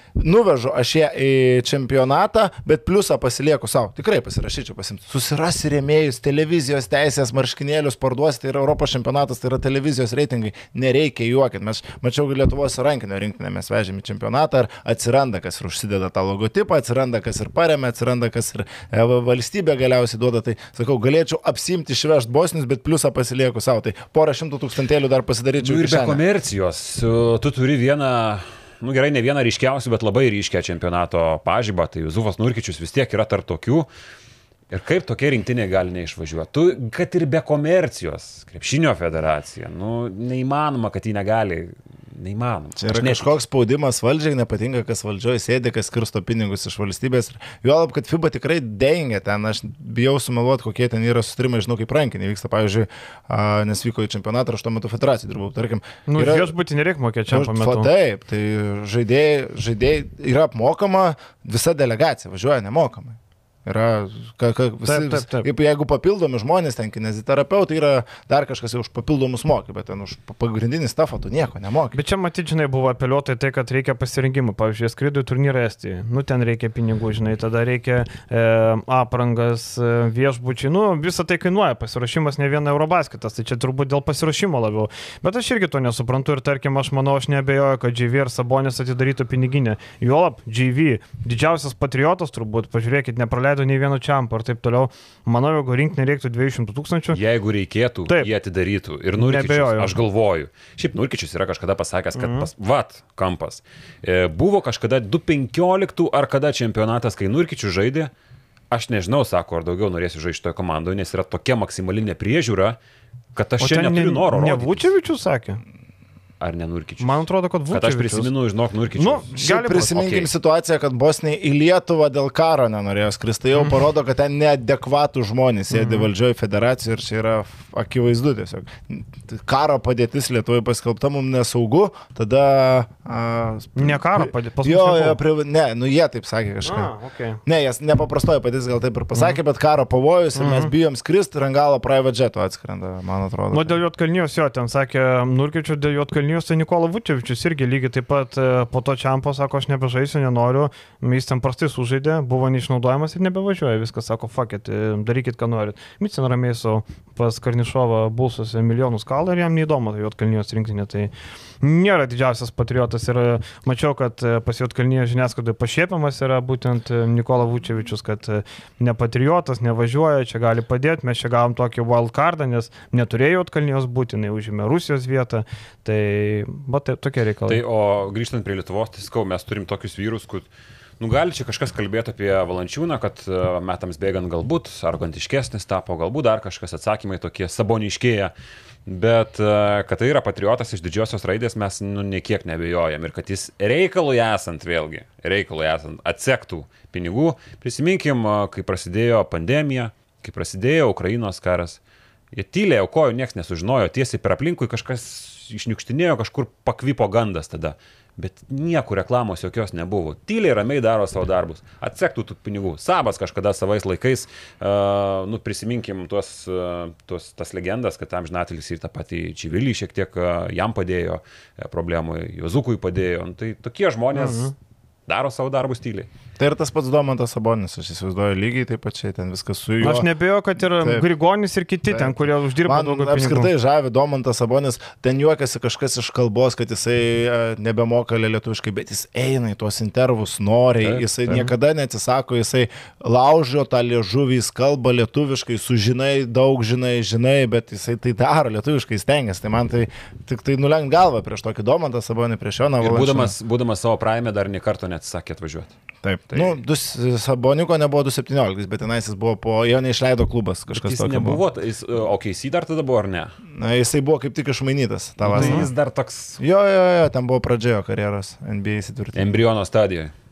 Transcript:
nuvežu aš ją į čempionatą, bet pliusą pasilieku savo. Tikrai pasirašyčiau pasimti. Susirasi rėmėjus, televizijos teisės, marškinėlius parduosi, tai yra Europos čempionatas, tai yra televizijos reitingai. Nereikia juokit. Mes mačiau Lietuvos rankinio rinkinę, mes vežėme į čempionatą ir atsiranda, kas ir užsideda tą logotipą, atsiranda, kas ir paremia, atsiranda, kas ir e, valstybė galiausiai duoda. Tai sakau, galėčiau apsimti išvežti bosnius, bet pliusą pasilieku savo. Tai porą šimtų tūkstantėlių dar pasidaryčiau. Nu, ir be komercijos. Tu turi vieną nu gerai, ne vieną ryškiausių, bet labai ryškę čempionato pažybą, tai Zufas Nurkičius vis tiek yra tarp tokių. Ir kaip tokia rinktinė gali neišvažiuoti? Tu, kad ir be komercijos, krepšinio federacija, nu, neįmanoma, kad ji negali neįmanoma. Čia yra kažkoks spaudimas valdžiai, nepatinka, kas valdžioje sėdi, kas skirsto pinigus iš valstybės. Juolab, kad FIBA tikrai dengia ten, aš bijau sumeluoti, kokie ten yra sustrimai, žinau, kaip rankinė vyksta, pavyzdžiui, nes vyko į čempionatą, aš tuo metu federacijai dirbau, tarkim. Nu, yra, jos būti nereikia mokėti čia pamatyti. Taip, tai žaidėjai, žaidėjai yra apmokama, visa delegacija važiuoja nemokamai. Yra, ka, ka, visi, taip, taip, taip. Jeigu papildomi žmonės, ten kineziterapeutai yra dar kažkas už papildomus moky, bet ten už pagrindinį stafą tu nieko nemoki. Bet čia matyti, žinai, buvo apeliuota į tai, kad reikia pasirinkimų. Pavyzdžiui, skrydų turnyrą Estijoje. Nu, ten reikia pinigų, žinai, tada reikia e, aprangas, e, viešbučiai. Nu, visą tai kainuoja. Pasirašymas ne viena eurobasketas. Tai čia turbūt dėl pasirašymo labiau. Bet aš irgi to nesuprantu ir tarkim, aš manau, aš nebejoju, kad GV ir Sabonis atidarytų piniginę. Juolab, GV, didžiausias patriotas turbūt, pažiūrėkit, nepraleido nei vieno čiampo ir taip toliau. Manau, jeigu rinkti nereiktų 200 tūkstančių. Jeigu reikėtų, taip. jie atidarytų. Ir Nurkičius, aš galvoju. Šiaip Nurkičius yra kažkada pasakęs, kad mm -hmm. pas, vat, kampas. E, buvo kažkada 2.15 ar kada čempionatas, kai Nurkičius žaidė. Aš nežinau, sako, ar daugiau norėsiu žaisti toje komandoje, nes yra tokia maksimalinė priežiūra, kad aš o čia neturiu noro. Ne Vučevičius sakė? Ar ne Nurkičius? Man atrodo, kad Kad aš prisimenu, žinok, Nurkičius. Nu, būt, prisiminkim okay. situaciją, kad Bosnija į Lietuvą dėl karo nenorėjo skristi. Tai jau Mhm. parodo, kad ten neadekvatų žmonės sėdi valdžioje federacijoje ir čia yra akivaizdu tiesiog. Karo padėtis Lietuvoje paskelbta mums nesaugu, tada... A, Ne karo padėtis, Jo, jo, pri... ne, nu jie taip sakė kažką. A, okay. Ne, jas nepaprastoji padėtis gal taip ir pasakė, bet karo pavojus ir mes bijom skristi ir ant galo private jeto atskrenda, man atrodo. Nu, dėl Jotkalnijos jo, ten sakė Nurkičius, dėl Jotkalnijos, tai Nikola Vučevičius irgi lygiai taip pat e, po to čiampo sako, aš nebežaisiu, nenoriu, jis ten prastai sužaidė, buvo neišnaudojamas ir nebevažiuoja, viskas sako, fakit, darykit, ką norit. Mycin ramiai su pas Karnišovą bulsuose milijonus kalą ir jam neįdomu, tai Jotkalnijos rinktinė, tai nėra didžiausias patriotas ir e, mačiau, kad e, pas Jotkalnijos žiniasklaidoje pašiepiamas yra būtent e, Nikola Vučevičius, kad e, ne patriotas, nevažiuoja, čia gali padėti, mes čia gavom tokį wildcardą, nes neturėjo Jotkalnijos būti, jinai užėmė Rusijos vietą, tai, va, tai tokie reikalai. Tai o grįžtant prie Lietuvos, tai sakau, mes turim tokius vyrus, kur, nu gali čia kažkas kalbėti apie Valančiūną, kad metams bėgant galbūt argantiškesnis tapo, galbūt dar kažkas atsakymai tokie saboniškėja. Bet e, kad tai yra patriotas iš didžiosios raidės, mes nu niekiek nebejojam. Ir kad jis reikalui esant vėlgi, reikalui esant atsektų pinigų. Prisiminkim, e, kai prasidėjo pandemija, kai prasidėjo Ukrainos karas. Jie tyliai aukojo, niekas nesužinojo, tiesiai per aplinkui kažkas išniukštinėjo, kažkur pakvipo gandas tada. Bet niekur reklamos jokios nebuvo. Tyliai ramiai daro savo darbus. Atsektų tų pinigų. Sabas kažkada savais laikais, uh, nu, prisiminkim tuos, uh, tuos, tas legendas, kad tam žinatelis ir tą patį Čivilį šiek tiek uh, jam padėjo uh, problemų, Jozukui padėjo. Nu, tai tokie žmonės mhm. daro savo darbus tyliai. Tai ir tas pats Domantas Sabonis, aš įsivaizduoju lygiai taip pačiai, ten viskas su juo. Aš nebėjau, kad ir Taip. Grigonis ir kiti Taip. ten, kurie uždirba daugiau pinigų. apskritai žavi Domantas Sabonis, ten juokiasi kažkas iš kalbos, kad jisai e, nebemoka lietuviškai, bet jis eina į tuos intervus noriai, Taip, jisai taip. niekada neatsisako, jisai laužio tą liežuvį, jis kalba lietuviškai, sužinai, daug žinai, žinai, bet jisai tai daro lietuviškai, stengiasi. Tai man tai tik tai nulenk galvą prieš tokį Domantą Sabonį, prieš Ir Valančiūną. būdamas, būdamas savo praime dar niekarto neatsisakė atvažiuoti. Taip. Tai... Nu, dus, Saboniko nebuvo 217, bet tenais jis buvo po, jo neišleido klubas kažkas Jis tokio nebuvo, jis, o keisy dar tada buvo ar ne? Na, jisai buvo kaip tik išmainytas tą Tai vasarą. jis dar toks Jo, jo, jo, ten buvo pradžiojo karjeros NBA įsitvirtinti. embriono stadijoje.